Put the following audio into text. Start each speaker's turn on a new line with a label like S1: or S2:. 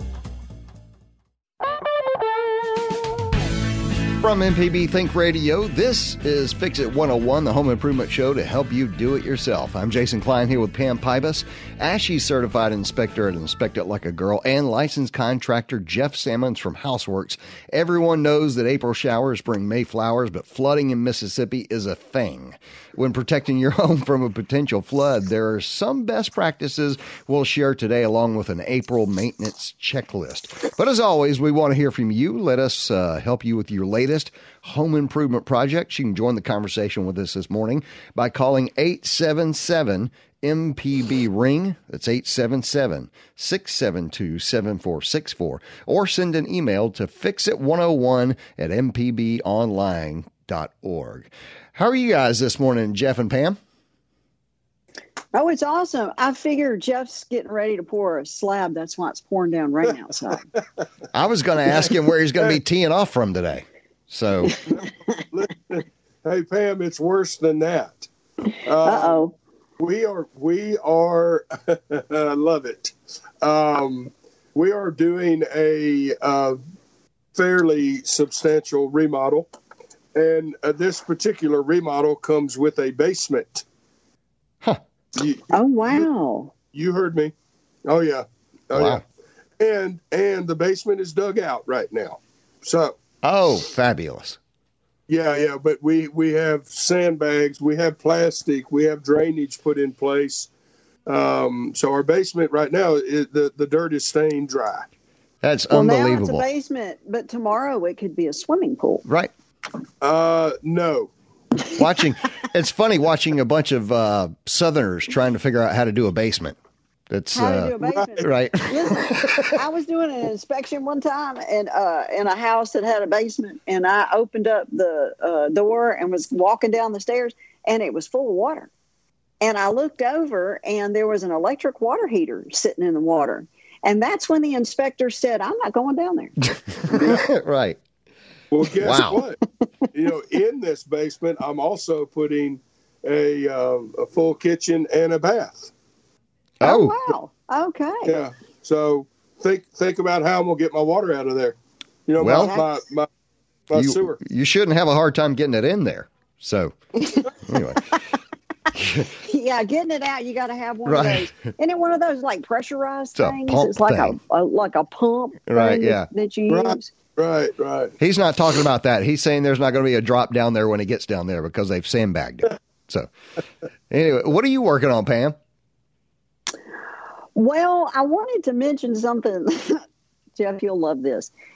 S1: From MPB Think Radio, this is Fix It 101, the home improvement show to help you do it yourself. I'm Jason Klein here with Pam Pybus, ASHI certified inspector at Inspect It Like a Girl, and licensed contractor Jeff Sammons from Houseworks. Everyone knows that April showers bring May flowers, but flooding in Mississippi is a thing. When protecting your home from a potential flood, there are some best practices we'll share today, along with an April maintenance checklist. But as always, we want to hear from you. Let us uh, help you with your latest home improvement projects. You can join the conversation with us this morning by calling 877 MPB Ring. That's 877 672 7464. Or send an email to fixit101 at mpbonline.org. How are you guys this morning, Jeff and Pam?
S2: Oh, it's awesome. I figure Jeff's getting ready to pour a slab. That's why it's pouring down rain outside.
S1: I was going to ask him where he's going to be teeing off from today. So,
S3: hey Pam, it's worse than that.
S2: Uh oh.
S3: We are we are I love it. Um, we are doing a uh, fairly substantial remodel, and uh, this particular remodel comes with a basement.
S1: Huh.
S2: You, oh wow!
S3: You, you, heard me. Oh yeah. Oh
S1: wow.
S3: yeah. And and the basement is dug out right now. So
S1: Oh, fabulous.
S3: Yeah, yeah, but we we have sandbags, we have plastic, we have drainage put in place. Um, so our basement right now, it, the the dirt is staying dry.
S1: That's
S2: well,
S1: unbelievable.
S2: Now it's a basement, but tomorrow it could be a swimming pool.
S1: Right.
S3: Uh, no.
S1: Watching, it's funny watching a bunch of uh, Southerners trying to figure out how to do a basement. That's
S2: how
S1: uh,
S2: to do a basement.
S1: right.
S2: Listen, I was doing an inspection one time in uh, in a house that had a basement, and I opened up the uh, door and was walking down the stairs, and it was full of water. And I looked over, and there was an electric water heater sitting in the water. And that's when the inspector said, "I'm not going down there."
S1: right.
S3: Well, guess
S1: Wow.
S3: what? you know, in this basement, I'm also putting a uh, a full kitchen and a bath.
S1: Oh.
S2: oh, wow. Okay.
S3: Yeah. So think think about how I'm gonna get my water out of there. You know,
S1: Well-
S3: my my, my, my
S1: you,
S3: sewer.
S1: you shouldn't have a hard time getting it in there. So, anyway,
S2: Yeah, getting it out, you got to have one
S1: Right.
S2: of those. Isn't it one of those like pressurized
S1: It's
S2: things? it's like
S1: thing.
S2: a, a like a pump,
S1: Right, yeah.
S2: that, that you
S3: Right.
S2: use.
S3: Right, right.
S1: he's not talking about that. He's saying there's not going to be a drop down there when it gets down there because they've sandbagged it. So, anyway, what are you working on, Pam?
S2: Well, I wanted to mention something. Jeff, you'll love this.